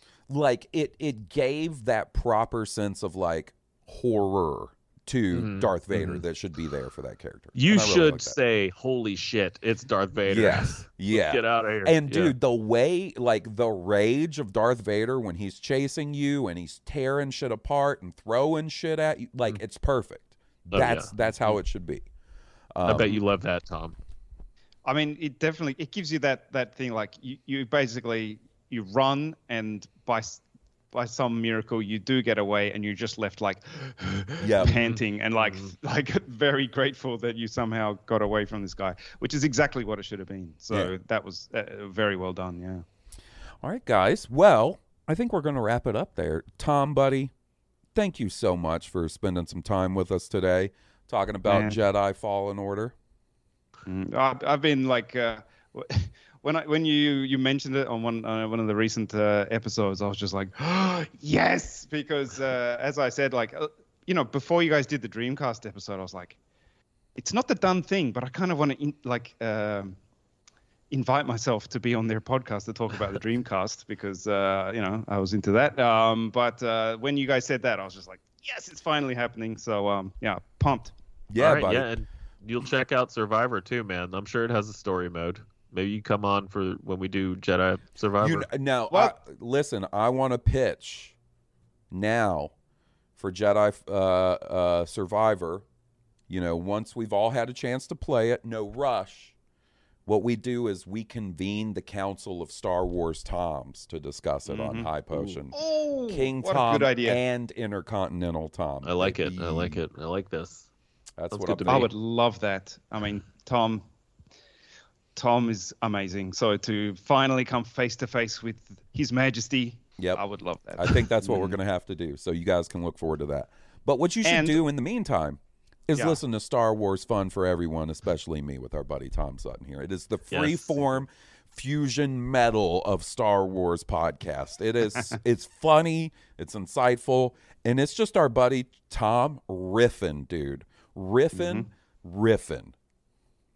like it it gave that proper sense of like horror to Mhm, Darth Vader mhm. that should be there for that character. You really should like say, "Holy shit, it's Darth Vader." Yes, yeah. Get out of here. And Yeah. dude, the way like the rage of Darth Vader when he's chasing you and he's tearing shit apart and throwing shit at you, like it's perfect. Oh, that's yeah. that's how it should be. I Um, bet you love that, Tom. I mean, it definitely it gives you that that thing like you, you basically you run and by s- by some miracle you do get away and you're just left like Yeah. panting and like like very grateful that you somehow got away from this guy, which is exactly what it should have been. So Yeah. that was uh, very well done. Yeah. All right, guys. Well, I think we're going to wrap it up there. Tom, buddy, thank you so much for spending some time with us today, talking about Man. Jedi Fallen Order. Mm, I've, I've been like uh, when I when you you mentioned it on one uh, one of the recent uh, episodes, I was just like, yes, because uh, as I said, like uh, you know, before you guys did the Dreamcast episode, I was like, it's not the done thing, but I kind of want to like. Um, invite myself to be on their podcast to talk about the Dreamcast because uh, you know I was into that. Um, but uh, when you guys said that, I was just like, yes, it's finally happening. So um, yeah, pumped. Yeah, All right, buddy. yeah, and you'll check out Survivor too, man. I'm sure it has a story mode. Maybe you come on for when we do Jedi Survivor. You, now, I- listen, I want to pitch now for Jedi uh, uh, Survivor. You know, once we've all had a chance to play it, no rush. What we do is we convene the Council of Star Wars Toms to discuss it on Mhm. High Potion. Oh, King what Tom a good idea. and Intercontinental Tom. I like it. I like it. I like this. That's Sounds what good I'm to. I would love that. I mean, Tom. Tom is amazing. So to finally come face to face with His Majesty, Yep. I would love that. I think that's what we're going to have to do. So you guys can look forward to that. But what you should And- do in the meantime is Yeah. listen to Star Wars Fun for Everyone, especially me with our buddy Tom Sutton here. It is the free Yes. form, fusion metal of Star Wars podcast. It is it's funny, it's insightful, and it's just our buddy Tom riffing, dude. Riffing, mm-hmm. riffing.